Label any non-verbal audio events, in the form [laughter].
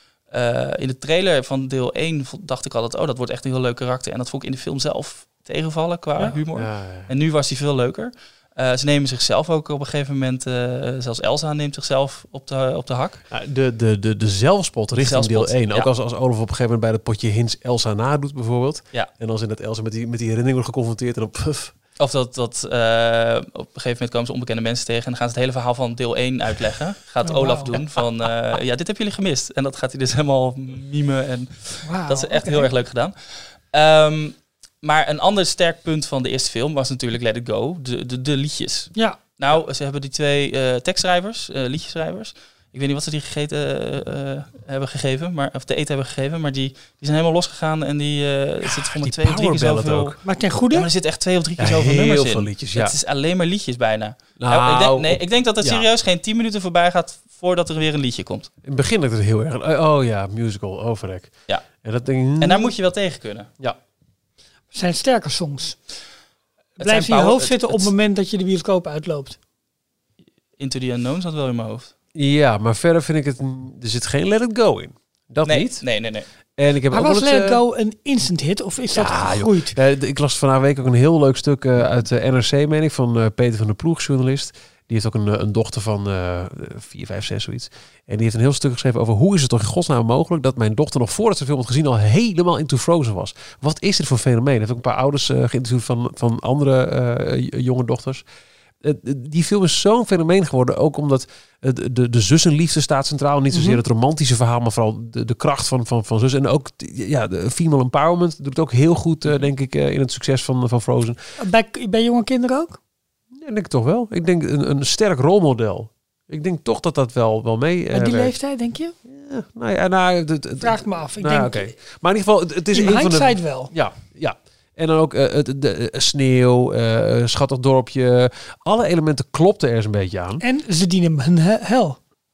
eh, in de trailer van deel 1 vo- dacht ik altijd... Oh, dat wordt echt een heel leuk karakter. En dat vond ik in de film zelf tegenvallen qua Ja. humor. Ja, ja. En nu was hij veel leuker. Eh, ze nemen zichzelf ook op een gegeven moment, eh, zelfs Elsa neemt zichzelf op de, op de hak. Ja, De, de, de, de zelfspot richting Zelfspot, deel 1. Ook ja. als, als Olaf op een gegeven moment bij dat potje Hins Elsa nadoet bijvoorbeeld. Ja. En dan is dat Elsa met die, met die herinnering wordt geconfronteerd. En dan puf. Of dat, dat eh, op een gegeven moment komen ze onbekende mensen tegen en dan gaan ze het hele verhaal van deel 1 uitleggen. Gaat Oh, Olaf wauw. doen van, eh, ja, dit hebben jullie gemist. En dat gaat hij dus helemaal mimen en Ah, dat is echt heel erg leuk gedaan. Ehm, maar een ander sterk punt van de eerste film was natuurlijk Let It Go, de, de, de liedjes. Ja, Nou, ze hebben die twee eh, tekstschrijvers, eh liedjeschrijvers. Ik weet niet wat ze die gegeten eh, eh, hebben gegeven, maar, of te eten hebben gegeven, maar die, die zijn helemaal losgegaan en die eh, er zitten voor mij die twee of drie keer powerballad zoveel. ook. maar ten Ja, goede. maar er zit echt twee of drie keer Ja, zoveel heel nummers in. veel liedjes, ja. Het is alleen maar liedjes bijna. Nou, ik denk, nee, ik denk dat het ja. serieus geen tien minuten voorbij gaat voordat er weer een liedje komt. In het begin lijkt het heel erg. aan, Oh ja, musical, overrek. Ja. En dat denk ik... En daar moet je wel tegen kunnen. zijn sterke songs. Het Blijf in zijn je power- hoofd het- zitten op het het- moment dat je de bioscoop uitloopt. [laughs] Into the Unknown zat wel in mijn hoofd. Ja, maar verder vind ik het... Er zit geen Let It Go in. Dat nee, niet. Nee, nee, nee. En ik heb Maar ook was wel eens, Let It eh, Go een instant hit of is dat Ja, joh. gegroeid? Ja, Eh, d- ik las vanavond week ook een heel leuk stuk eh, uit de NRC, meen ik, van eh, Peter van der Ploeg, journalist. Die heeft ook een, eh, een dochter van eh 4, 5, 6, zoiets. En die heeft een heel stuk geschreven over hoe is het toch in godsnaam mogelijk dat mijn dochter nog voordat ze de film had gezien al helemaal into Frozen was. Wat is dit voor fenomeen? Hij heeft ook een paar ouders eh, geïnterviewd van, van andere eh, j- jonge dochters. Eh, eh, die film is zo'n fenomeen geworden, ook omdat eh, de, de, de zussenliefde staat centraal. Niet zozeer Mhm. het romantische verhaal, maar vooral de, de kracht van, van, van zus. En ook t- ja, de female empowerment doet het ook heel goed, eh, denk ik, eh, in het succes van, van Frozen. Bij, bij jonge kinderen ook? Ja, denk ik toch wel. Ik denk een, een sterk rolmodel. Ik denk toch dat dat wel, wel mee. eh, Bij die werkt. leeftijd, denk je? Ja, nou ja, nou, het- het- het- Vraag me af. Ik nou, denk, oké. Maar in ieder geval, het, het is in een van de. hindsight wel. Ja, ja. En dan ook eh, het, de, eh, sneeuw, eh, schattig dorpje. Alle elementen klopten er eens een beetje aan. En ze dienen hem een he- hel.